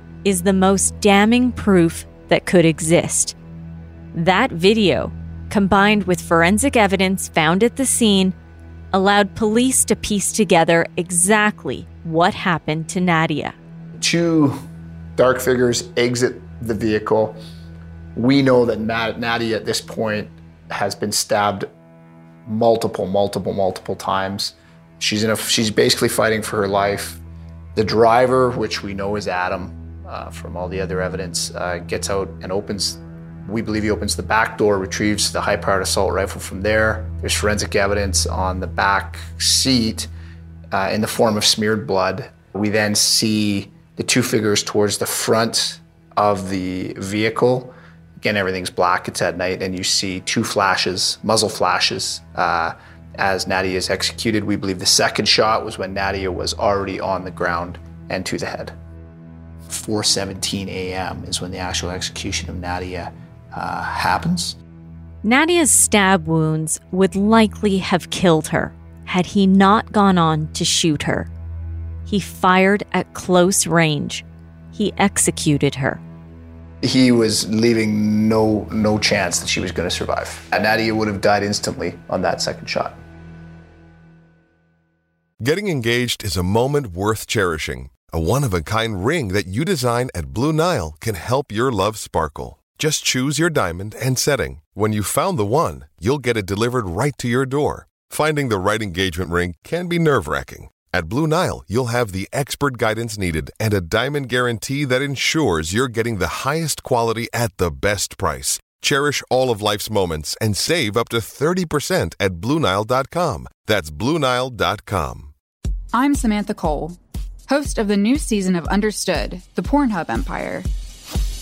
is the most damning proof that could exist. That video, combined with forensic evidence found at the scene, allowed police to piece together exactly what happened to Nadia two dark figures exit the vehicle. We know that Nadia at this point has been stabbed multiple, multiple, multiple times. She's in a, she's basically fighting for her life. The driver, which we know is Adam uh, from all the other evidence, uh, gets out and opens. We believe he opens the back door, retrieves the high-powered assault rifle from there. There's forensic evidence on the back seat uh, in the form of smeared blood. We then see the two figures towards the front of the vehicle. Again, everything's black, it's at night, and you see two flashes, muzzle flashes, uh, as Nadia is executed. We believe the second shot was when Nadia was already on the ground and to the head. 4:17 a.m. is when the actual execution of Nadia uh, happens. Nadia's stab wounds would likely have killed her had he not gone on to shoot her. He fired at close range. He executed her. He was leaving no no chance that she was going to survive. And Nadia would have died instantly on that second shot. Getting engaged is a moment worth cherishing. A one-of-a-kind ring that you design at Blue Nile can help your love sparkle. Just choose your diamond and setting. When you've found the one, you'll get it delivered right to your door. Finding the right engagement ring can be nerve-wracking. At Blue Nile, you'll have the expert guidance needed and a diamond guarantee that ensures you're getting the highest quality at the best price. Cherish all of life's moments and save up to 30% at BlueNile.com. That's BlueNile.com. I'm Samantha Cole, host of the new season of Understood, the Pornhub Empire.